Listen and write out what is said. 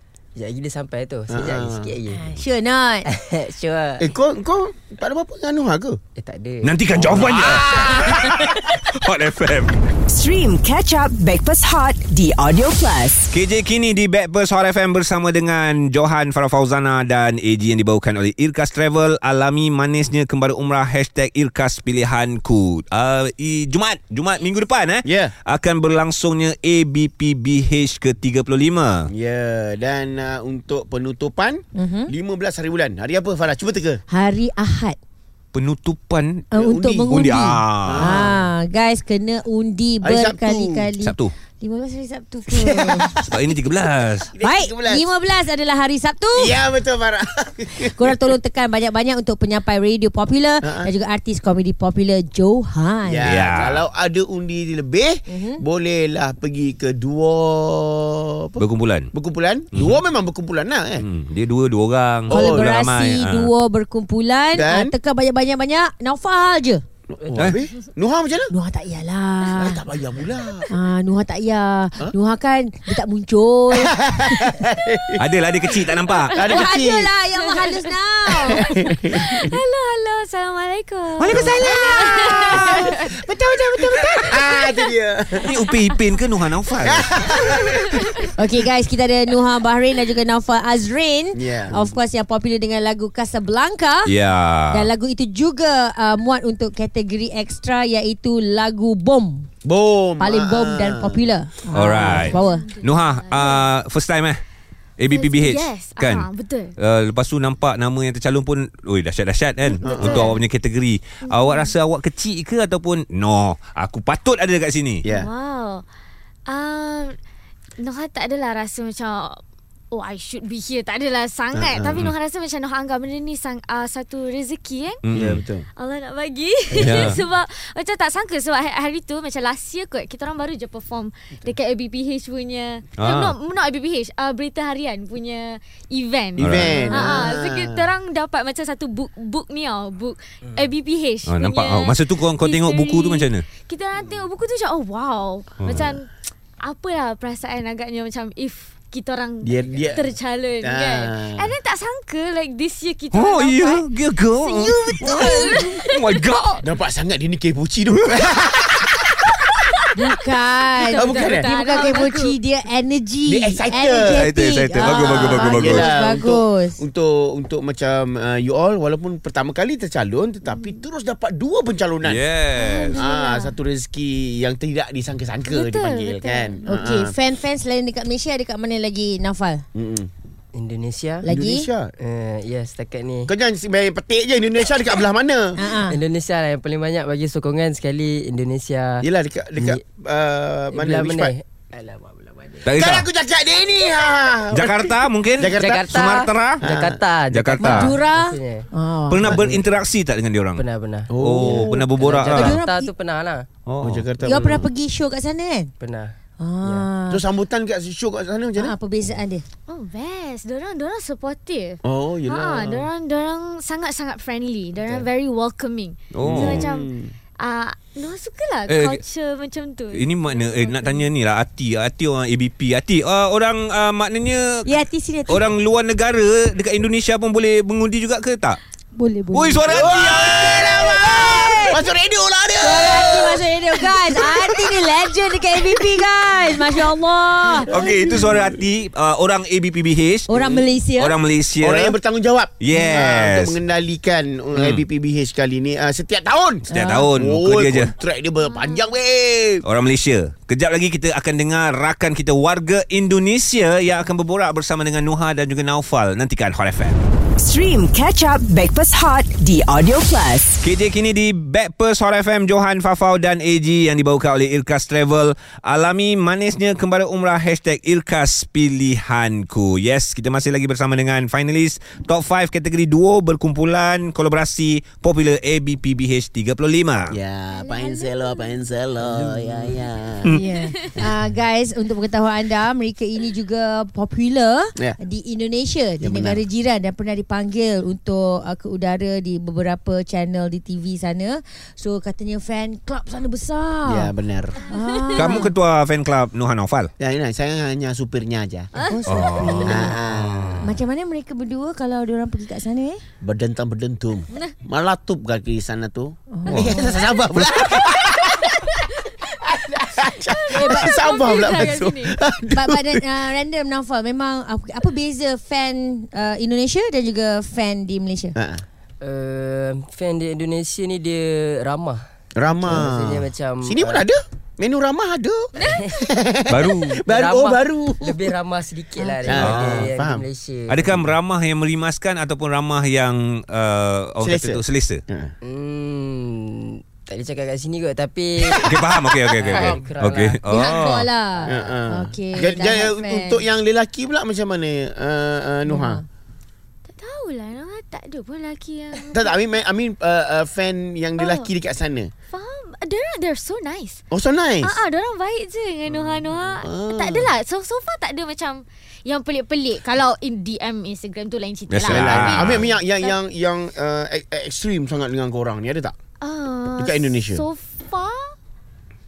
Sekejap lagi dia sampai tu Sekejap lagi sikit lagi Sure not. Sure Ah. Eh kau kau tak ada apa-apa dengan Nuha ke? Eh tak ada Nantikan jawapan dia. Ah. Hot FM. Stream Catch Up Backpass Hot di Audio Plus. KJ kini di Backpast Hot FM bersama dengan Johan Farah Fauzana dan AG yang dibawakan oleh Irkas Travel. Alami manisnya kembali umrah hashtag Irkas Pilihanku. Uh, i, Jumat, Jumat minggu depan eh. Ya. Akan berlangsungnya ABPBH ke-35. Ya dan uh, untuk penutupan Mhm. 15 hari bulan. Hari apa Farah? Cuba teka. Hari Ahad. Penutupan Uh, untuk undi. mengundi. Undi, ah. Ah, guys kena undi Hari Sabtu. berkali-kali. Sabtu. 15 hari Sabtu ke? Sebab ini 13. Baik, 13. 15 adalah hari Sabtu. Yeah. Ya betul Farah. Korang tolong tekan banyak-banyak untuk penyampai radio popular Ah, uh-huh. dan juga artis komedi popular Johan. Yeah. Ya, Ya. ya, kalau ada undi lebih, Mhm. bolehlah pergi ke dua apa? Berkumpulan. berkumpulan. Mhm. Dua memang berkumpulan lah kan. Hmm, dia dua, dua orang. Oh, Orang Kolaborasi ramai. Ah. duo berkumpulan Dan? dan? tekan banyak-banyak-banyak Naufal je. Oh, Eh? habis? Nuha macam mana? Nuha tak Ah, iyalah. tak payah pula. Ah, Nuha tak iya. Huh? Nuha kan dia tak muncul. Adalah lah, dia kecil tak nampak. Ada oh, kecil. adalah yang Allah halus now. hello, hello. Assalamualaikum. Waalaikumsalam. Betul betul betul betul. ah itu dia. Ni Upi Ipin ke Nuhan Naufal? Okay guys, kita ada Nuha Bahrain dan juga Naufal Azrin. Yeah. Of course yang popular dengan lagu Casablanca. Ya. Dan lagu itu juga uh, muat untuk kategori ekstra iaitu lagu bom. Boom. Paling bom Ya. dan popular. Ah, Ah. Alright. Bawa. Nuha, uh, first time eh? ABPBH Yes, kan? ah, betul. Uh, lepas tu nampak nama yang tercalon pun Oi dahsyat-dahsyat kan Untuk awak punya kategori Awak rasa awak kecil ke Ataupun No Aku patut ada dekat sini Ya. Wow. Um, Noha tak adalah rasa macam Oh I should be here Tak adalah sangat uh, uh, Tapi Noha rasa macam Noha anggap benda ni sang, uh, Satu rezeki kan Ya Mm. betul. Allah nak bagi Ya. yeah. Sebab Macam tak sangka Sebab hari, hari tu Macam last year kot Kita orang baru je perform Dekat ABPH punya Ah. ah. no, not, not ABPH uh, Berita Harian punya Event Event. Ha, ah. so kita orang dapat macam satu book book ni tau, book Ya. ABPH. Ah, punya nampak. Ah, masa tu korang- kau tengok buku tu macam mana? Ah. Kita orang tengok buku tu macam oh wow. Macam apa lah perasaan agaknya macam if kita orang Dia- dia- tercalon Ah. kan. And then tak sangka like this year kita Oh orang ya, dapat. yeah, Kan girl. You betul. Oh my god. Nampak sangat dia ni kepoci tu. Bukan. Oh, bukan, eh? Dia bukan Tak, kepoci, dia energy. Ah, Dia excited. Excited, excited. Bagus, bagus, bagus, bagus. Ah. Yelah, Bagus. Untuk, untuk untuk macam uh, you all walaupun pertama kali tercalon tetapi terus dapat dua pencalonan. Yes. Ah, satu rezeki yang tidak disangka-sangka Betul, dipanggil betul. kan. Okay, Ah. fan-fans lain dekat Malaysia dekat mana lagi Nafal? Mm-mm. Indonesia. Lagi? ah. Indonesia. Uh, ya, yes, setakat ni. Kau jangan main petik je Indonesia dekat belah mana? Ha. Indonesia lah yang paling banyak bagi sokongan sekali Indonesia. Yelah dekat dekat uh, mana ah. Belah which mana? part? Alamak, belah mana? Tak Kan kisah. aku cakap dia ni ha. Jakarta mungkin? Jakarta. Ah. Sumatera? Ah. Jakarta. Jakarta. Madura. Maksudnya. Oh. Pernah berinteraksi tak dengan dia orang? Pernah, pernah. Oh, pernah berborak Jakarta lah. Jakarta tu pernah lah. Oh. Oh, Jakarta. You all pernah pergi show kat sana kan? Pernah. Ya. Ah. Terus sambutan kat show kat sana macam mana? Ha, perbezaan dia. Oh best. Dorang dorang supportive. Oh, Ha, yelah. dorang dorang sangat-sangat friendly. Dorang very welcoming. Oh. Hmm. So macam ah uh, dorang sukalah Eh, culture macam tu. Ini makna eh, nak tanya ni lah Ati Ati orang ABP Ati uh, orang uh, maknanya Ya, hati sini hati. Orang luar negara dekat Indonesia pun boleh mengundi juga ke tak? Boleh boleh. Woi suara Ati Masuk radio lah dia. Hati masuk radio guys. Ah, Hati ni legend dekat ABP guys. Masya Allah. Okey itu suara Ati uh, orang ABPBH Orang Malaysia. orang Malaysia Orang yang bertanggungjawab. Ya. Yes. Ah, untuk mengendalikan hmm. IBPBH kali ni ah, setiap tahun. Oh, setiap tahun muka dia je. kontrak dia berpanjang weh. Orang Malaysia. Kejap lagi kita akan dengar rakan kita warga Indonesia yang akan berborak bersama dengan Nuha dan juga Naufal. Nantikan Hot FM. Stream Catch Up Backpass Hot di Audio Plus. KJ kini di Backpers Hot FM Johan Fafau dan AG yang dibawakan oleh Irkas Travel. Alami manisnya kembali umrah hashtag Irkas Pilihanku. Yes, kita masih lagi bersama dengan finalis top 5 kategori duo berkumpulan kolaborasi popular ABPBH 35. Yeah. Ya, pahin selo, pahin selo. Ya, ya. Yeah. Uh, guys, untuk pengetahuan anda, mereka ini juga popular Ya. yeah. di Indonesia, di Ya, negara benar. jiran dan pernah dipanggil untuk uh, ke udara di beberapa channel di TV sana. So katanya fan club sana Ya, besar. benar. Ah. Kamu ketua fan club Nuha Naufal. Ya, ini saya hanya supirnya aja. Oh, so Ah, pretty. Oh. ah. Macam mana mereka berdua kalau orang pergi kat sana eh? Berdentum-berdentum. Melatup kaki sana tu. Oh. Eh, sabar pula. Sabar pula Ah, Confused Eh, lah kat masuk. sini. But, but uh, random Naufal Memang uh, apa beza fan uh, Indonesia dan juga fan di Malaysia? Ah, ah. Uh, fan di Indonesia ni dia ramah. Ramah. Maksudnya macam- Sini pun ada. Menu ramah ada. Baru. Baru oh Ramah- baru. Lebih ramah sedikit lah Ah, daripada yang faham. di Malaysia. Adakah ramah yang merimaskan ataupun ramah yang uh, orang Selesa. kata tu selesa? Ah. Hmm, tak boleh cakap kat sini kot tapi Okey faham. Okey okey okey. Faham, Okey. kurang Okey. Oh. Dia hardcore lah Ah, ah. Okay Dan- dan diehard fan. untuk yang lelaki pula macam mana uh, uh, Nuha? Tak tahulah Noha tak ada pun lelaki yang Tak tak I mean, I mean uh, uh, fan yang lelaki dekat sana. faham. They're they're so nice. Oh so nice. Ah, ah, orang baik je dengan Noha Hmm. Noha. Ah. Tak adalah. So so far tak ada macam yang pelik-pelik. Kalau in DM Instagram tu lain cerita Biasalah. lah. Alah, Ah. Amin Amin yang yang yang yang uh, ek- ekstrim sangat dengan korang ni ada tak? Ah, Dekat Indonesia. So far